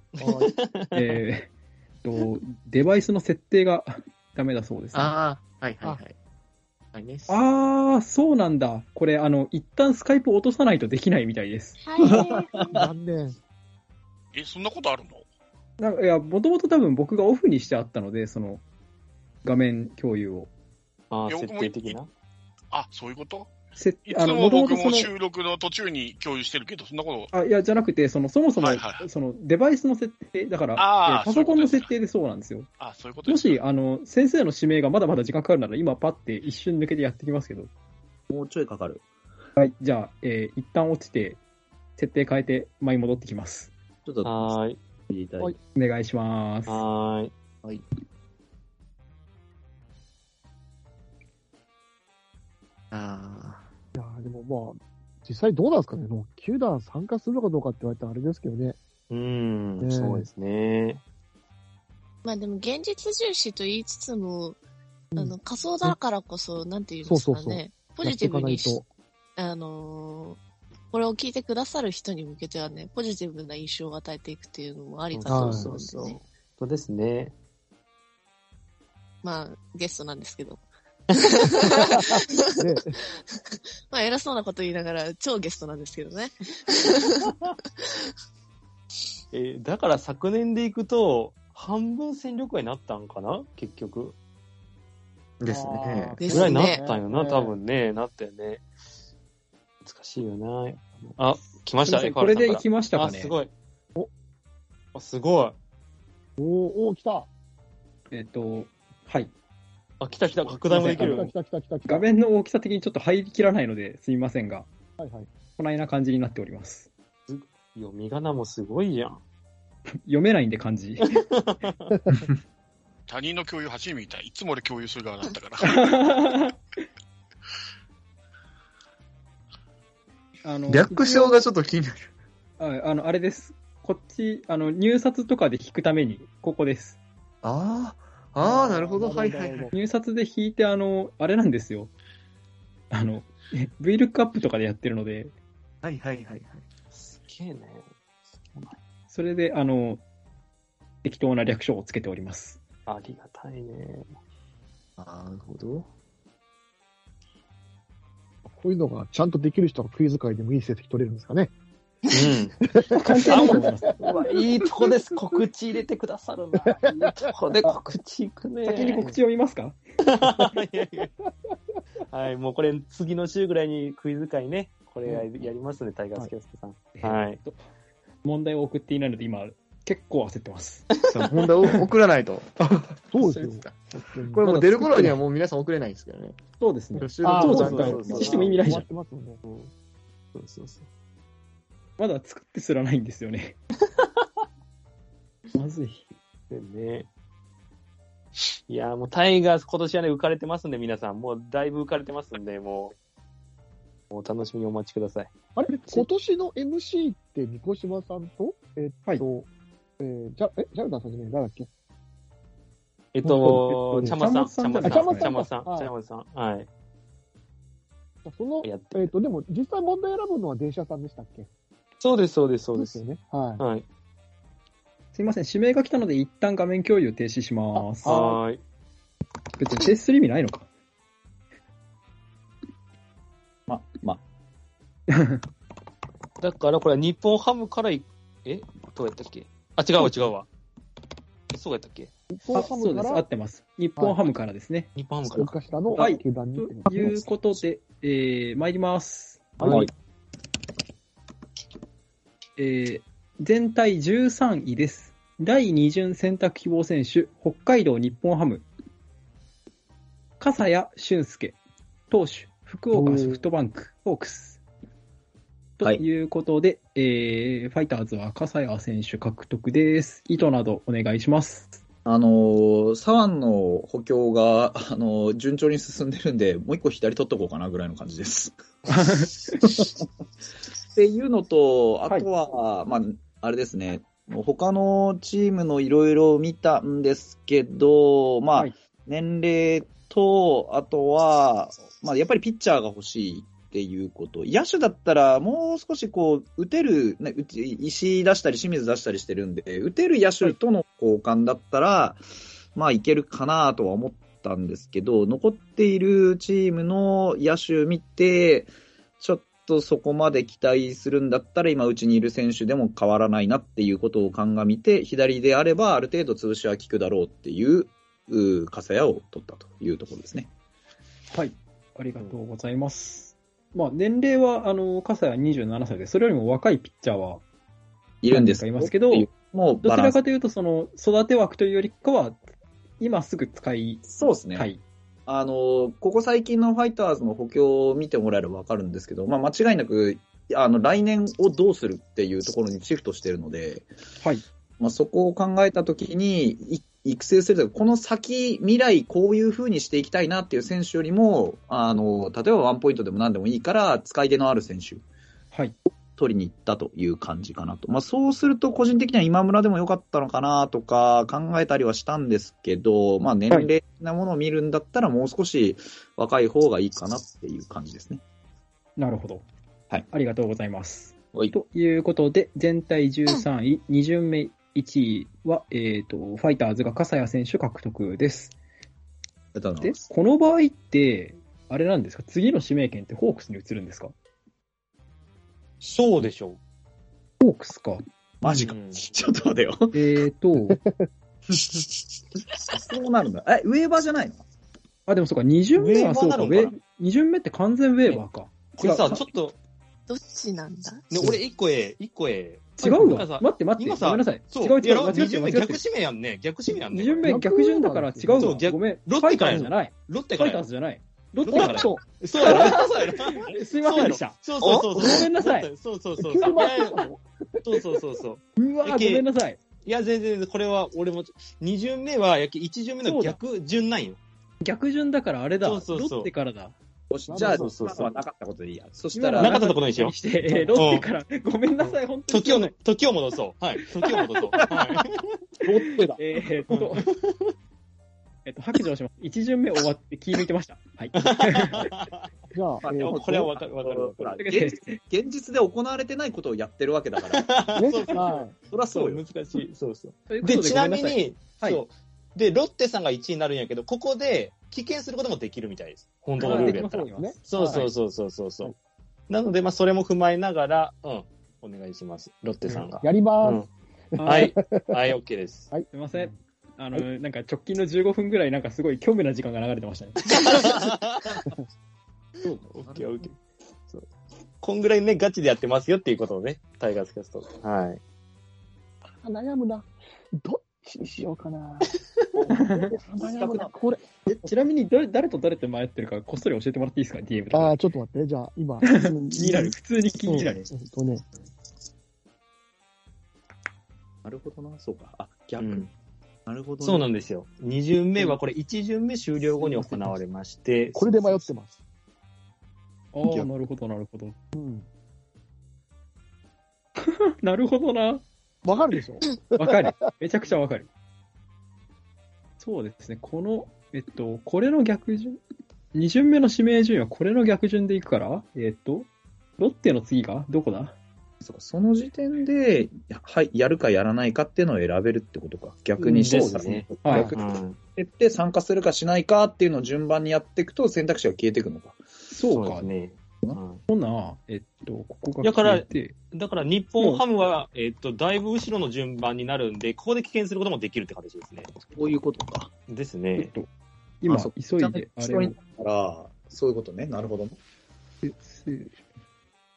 はいえー、と、デバイスの設定がダメだそうです、ね。あああ、はいはいはい。はいね。あー、そうなんだ。これ、あの、一旦スカイプ落とさないとできないみたいです。 残念。え、そんなことあるのなんかいや、もともと多分僕がオフにしてあったので、その、画面共有を。あー、よく設定的な。あ、そういうことせいあつの、も元僕々そもの収録の途中に共有してるけど、そんなこと。あ、いや、じゃなくて、その、そもそも、はいはいはいその、デバイスの設定、だから、あーえーパソコンのそう設いうこと定でそうなんですよ。あ、そういうこともですし、あの、先生の指名がまだまだ時間かかるなら、今パッて一瞬抜けてやってきますけど、もうちょいかかる。はい、じゃあ、えー一旦落ちて、設定変えて、前に戻ってきます。ちょっと、はーい。いただいてお願いします。はーい。あいやーでもまあ、実際どうなんですかね、もう球団参加するのかどうかって言われたらあれですけどね。うねん、えそうですね。 まあでも現実重視と言いつつも、うんあの仮想だからこそ、なんていうんですかそね、うそうそポジティブにしやっていかあのーこれを聞いてくださる人に向けてはね、ポジティブな印象を与えていくっていうのもありかと思うんで、ねそうそうそうそうですね。まあ、ゲストなんですけど。ないと。ね、まあ、偉そうなこと言いながら、超ゲストなんですけどね。えーだから昨年でいくと、半分戦力外になったんかな結局。あ、ですねあ。でぐすらいねになったんよな、ね多分ね。なったよね。難しいよな。あ、来ましすいまた。せんエファーこルれさんかでら行きましたかね。あ、すごい。お、あすごい。おーおー、来た。えっ、と、はい。あ、来た来た、拡大もでき来たる来。た来た来た来た。画面の大きさ的にちょっと入りきらないのですみませんが、はいはい。こないな感じになっております。読み仮名もすごいじゃん。読めないんで漢 字。他人の共有初めて見た。いつも俺共有する側だっ たから。あの略称がちょっと気になる。はいあの、あれです。こっち、あの、入札とかで引くために、ここです。ああ、ああ、なるほど。はいはいはい。入札で引いて、あの、あれなんですよ。あの、V ルックアップとかでやってるので、はいはいはいはい。すげえね。それで、あの、適当な略称をつけております。ありがたいね。なるほど。こういうのがちゃんとできる人はクイズ界でもいい成績取れるんですかね。関係ないと思います。うん。うわ、いいとこです。告知入れてくださるな。いいとこで告知いくね。先に告知を見ますかいやいや はい、もうこれ、次の週ぐらいにクイズ会ね、これやりますね、タイガースケ介さん。はい。問題を送っていないので、今、結構焦ってます。そう問題を送らない と。そうですよ。これもう出る頃にはもう皆さん送れないんですけどね。そうですね。収あー録そう時じゃ間んそうそう告知しても意味ないじゃん。終わってますよね。そうそうそう。まだ作ってすらないんですよね。まずい。でね。いやー、もうタイガース今年はね、浮かれてますんで、皆さん。もうだいぶ浮かれてますんで、もう、もうお楽しみにお待ちください。あれ、今年の MC って三越島さんと、えはっいと、えーじゃ、え、ジャルダンさんじゃない誰だっけえっと、えっとちゃまさん、ちちゃゃままさん、さんちゃあまちさゃん、まちさゃんかまさん。はい。その、やってえっ、と、でも実際問題選ぶのは電車さんでしたっけそうです、そうです、そうです。よね。はい。はい。すいません、指名が来たので一旦画面共有停止します。はーい。別に停止する意味ないのか。ま、ま、だから、これは日本ハムからい、えどうやったっけあ、違うわ、違うわ。そうやったっけ日本あハそムうでかす、合らっ、てます。日本ハムからですね。日本ハムからか。大頭のはい球団に行ってますということで、えー、参ります。はい。えー、全体13位です。第2巡選択希望選手、北海道日本ハム。笠谷俊介、投手、福岡ソフトバンク、ホークス。ということで、えーファイターズは笠谷選手獲得です。意図などお願いします。あのー、左腕の補強が、 あのー順調に進んでるんで、もう一個左取っとこうかなぐらいの感 じです。っていうのと、あとは、まあ、あれですね、他のチームのいろいろ見たんですけど、まあ、はい年齢と、あとは、まあ、やっぱりピッチャーが欲しいっていうこと。野手だったら、もう少しこう、打てる、ね、うち石井出したり清水出したりしてるんで、打てる野手との交換だったら、まあ、いけるかなとは思ったんですけど、残っているチームの野手見て、ちょっとそこまで期待するんだったら、今うちにいる選手でも変わらないなっていうことを鑑みて、左であればある程度潰しは効くだろうっていう、うー笠谷を取ったというところですね。はい。ありがとうございます。まあ、年齢は、あの、笠谷27歳で、それよりも若いピッチャーは、いるんですいますけどもうどバちラらンス。かというと、その、育て枠というよりかは、今すぐ使いそうですね。たい。あの、ここ最近のファイターズの補強を見てもらえればわかるんですけど、まあ、間違いなく、あの、来年をどうするっていうところにシフトしてるので、はい。まあ、そこを考えたときに、い育成するというかこの先、未来、こういうふうにしていきたいなっていう選手よりも、あの、例えばワンポイントでも何でもいいから、使い手のある選手、はい。取りに行ったという感じかなと。まあ、そうすると、個人的には今村でも良かったのかなとか考えたりはしたんですけど、まあ、年齢的なものを見るんだったら、もう少し若い方がいいかなっていう感じですね。なるほど。はい。ありがとうございます。はいということで、全体13位、2巡目1位は、えっ、と、ファイターズが笠谷選手獲得です。ありがとうございでます、この場合って、あれなんですか次の指名権ってホークスに移るんですかそうでしょう。ホークスか。マジか。うんちょっと待てよ。えっ、 と、そうなるんだ。え、ウェーバーじゃないのあ、でもそうか、2巡目はそうか、ウェーバーなのかな2巡目って完全ウェーバーか。これ違さ、うちょっと、どっちなんだね、俺一個え、一個え。違う今わさ。待って待って。今ごさめんなさい。そう、違う違やう。ろ間違ってる20間名違って逆る。指名やんね。逆指名やんね。 2巡目逆順だから違うそわう。逆ごめん。ロッテかファイターらズじやゃなない。ロッテフかァイらやターなズじゃない。ロッテロッテか。かららそそうやろ。そうやろ。う。すいませんでした。そうそうそうそう。ごめんなさい。そうそうそう急そう。にいやいやそ回ってたのうそうそうそう。うわー、ごけめんなさい。いや、全然、これは、俺も、二巡目は、やけ一巡目の逆順なんよ。逆順だからあれだ。そロうそうそうッテからだ。よしじゃあ、そうそうそう今のはなかったことでいいや。そした今のら、はなかったところにしようにして、えーロッテから。ごめんなさい、本当に。時をね、時を戻そう。はい。時を戻そう。はい。ロッテだ。 えーっと、 えっと、白状します。1巡目終わって気抜いてました。 はい。じゃあ、えでもーこれはわかるわかるわほからる。現実現実で行われてないことをやってるわけだから、ねそうそうはいそりゃそそうう、よ。難しい。そうそう。ということで、で、ちごなめんみさい。に、はいそう。で、ロッテさんが1位になるんやけど、ここで棄権することもできるみたいです。本当のルールやったら。はいできますそうそうそうそうそうそう。なので、まあ、それも踏まえながら、うん、お願いします。ロッテさんが。やりまうーすん。は。はいい。はい、OK です。すいません。あの、なんか直近の15分ぐらい、なんかすごい虚無な時間が流れてましたね。 オッケーオッケー。そう。こんぐらいね、ガチでやってますよっていうことをね、タイガースキャスト。はい。あ悩むな。どっちにしようかな。悩むな。これ。ちなみに、誰誰と誰と迷ってるか、こっそり教えてもらっていいですか ?DM とあかあ、。ちょっと待って。じゃあ、今。気になる。普通に気になる。そうえっとね、なるほどな、そうか。あ、う逆。んなるほどねそうなんですよ。2巡目はこれ1巡目終了後に行われまして、これで迷ってます。ああ、なるほど、なるほど。うん。 なるほどな。わかるでしょわかる。めちゃくちゃわかる。そうですね。この、えっと、これの逆順、2巡目の指名順位はこれの逆順でいくから、えっと、ロッテの次がどこだそうかその時点で、やはい、やるかやらないかっていうのを選べるってことか。逆にして、うんですねはい逆うにしん、てって参加するかしないかっていうのを順番にやっていくと選択肢が消えていくのか。そうでか。すね。うんほな、えっと、ここがだから消えて、だから日本ハムは、えっと、だいぶ後ろの順番になるんで、ここで棄権することもできるって形ですね。そういうことか。ですえっね。と、今、あそう急いで、あれをだ、から、そういうことね。なるほどね。